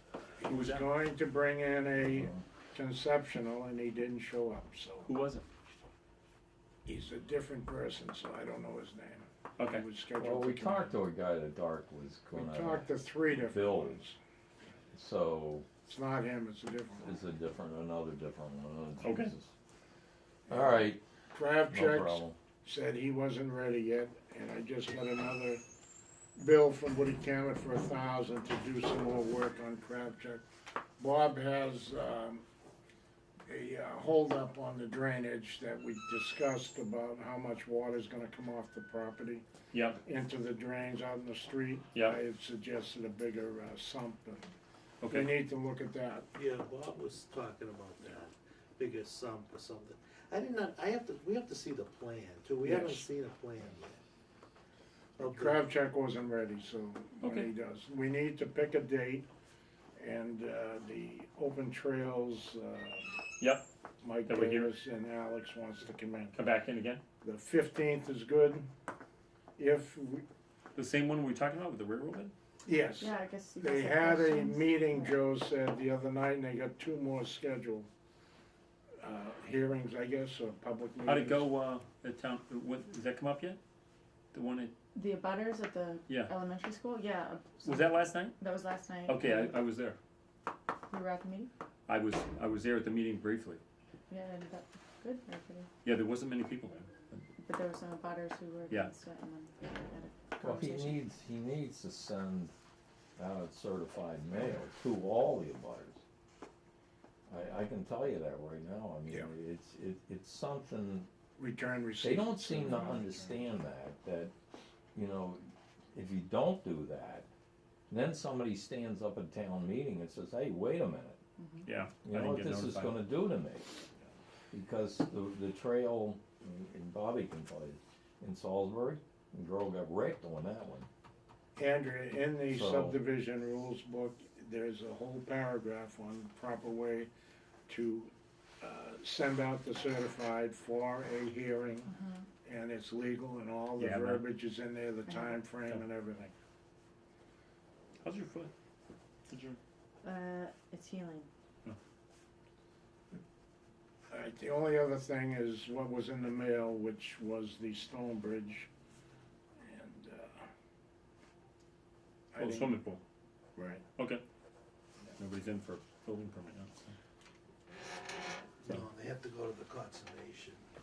He was out. going to bring in a conceptional and he didn't show up, so. Who was it? He's a different person, so I don't know his name. Okay. He was Well, scheduled we to come. talked to a guy that Dark was We gonna, talked to three different Bill. ones. so It's not him, it's a different one. it's a different, another different one. oh, Okay. Jesus. All right, no Kravchuk problem. said he wasn't ready yet, and I just got another bill from Woody Cammett for a thousand to do some more work on Kravchuk. Bob has, um, a uh, holdup on the drainage that we discussed about how much water's gonna come off the property. Yep. into the drains out in the street. Yeah. I had suggested a bigger uh, sump, and we Okay. need to look at that. Yeah, Bob was talking about that, bigger sump or something. I did not, I have to, we have to see the plan too, we haven't Yes. seen a plan yet. Of the- Kravchuk wasn't ready, so when Okay. he does, we need to pick a date, and uh, the open trails, uh, Yep. Mike That we hear. Davis and Alex wants to come in. Come back in again. The fifteenth is good, if, we The same one we were talking about with the railroad bed? yes. Yeah, I guess. you guys They have had a questions. meeting, Yeah. Joe said, the other night, and they got two more scheduled, uh, hearings, I guess, or public meetings. How'd it go, uh, at town, what, has that come up yet? The one at, The abutters at the Yeah. elementary school, yeah. uh, was that last night? That was last night. Okay, I, I was there. You were at the meeting? I was, I was there at the meeting briefly. Yeah, ended up good, very pretty. Yeah, there wasn't many people there. But there were some abutters who were Yeah. against it and then had a Well, he conversation. needs, he needs to send out certified mail to all the abutters. I, I can tell you that right now, I mean, Yeah. it's, it, it's something return receipt. They don't seem to understand that, that, you know, if you don't do that, then somebody stands up at town meeting and says, hey, wait a minute. Yeah. I You know didn't what get this is notified. gonna do to me? Because the, the trail, and Bobby can tell you, in Salisbury, the girl got wrecked on that one. Andrea, in the So- subdivision rules book, there's a whole paragraph on the proper way to uh, send out the certified for a hearing, and it's legal, and all the Yeah, but- verbiage is in there, the time frame and everything. How's your foot? Oh, Did you? Uh, it's healing. All right, the only other thing is what was in the mail, which was the Stone Bridge, and, uh, I Oh, didn't- swimming pool. Right. Okay. Nobody's in for building permit now. No, they have to go to the conservation.